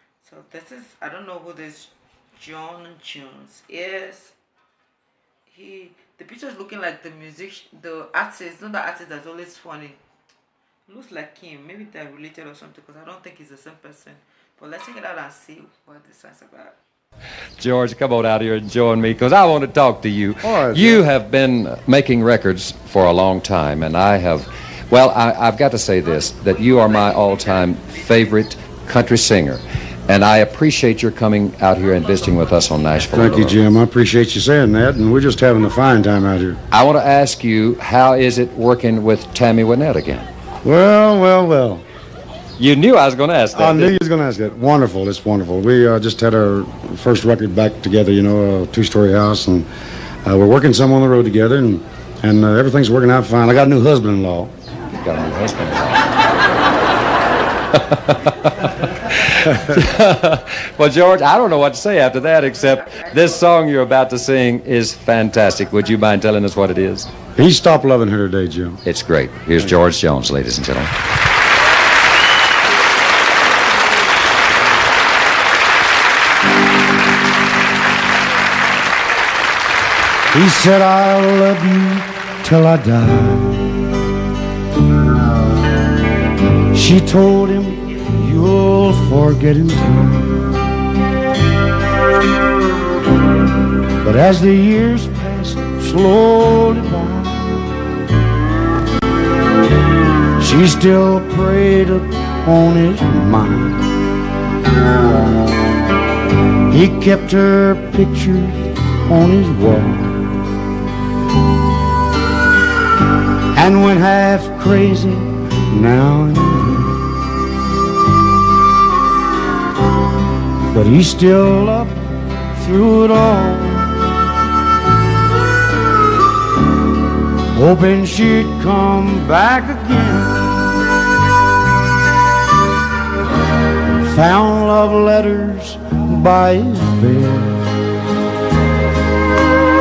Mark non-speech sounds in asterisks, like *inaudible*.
So this is I don't know who this John Jones is. He the picture is looking like the music the artist, not the artist that's always funny looks like him. Maybe they're related or something because I don't think he's the same person. But let's check it out and see what this is about. George, come on out here and join me because I want to talk to you. you have been making records for a long time, and I have, well, I, have got to say this that you are my all time favorite country singer. And I appreciate your coming out here and visiting with us on Nashville. Thank you, Jim. I appreciate you saying that, and we're just having a fine time out here. I want to ask you, how is it working with Tammy Wynette again? Well, well, well. You knew I was going to ask that. I knew you was going to ask that. Wonderful. It's wonderful. We uh, just had our first record back together, you know, a two-story house, and uh, we're working some on the road together, and and uh, everything's working out fine. I got a new husband-in-law. You got a new husband-in-law. *laughs* *laughs* well, George, I don't know what to say after that except this song you're about to sing is fantastic. Would you mind telling us what it is? He stopped loving her today, Jim. It's great. Here's George Jones, ladies and gentlemen. He said, I'll love you till I die. She told him, You'll forget in time. But as the years passed slowly by, She still preyed upon his mind. He kept her picture on his wall. And went half crazy now and then. But he still loved through it all. Hoping she'd come back again. Found love letters by his bed.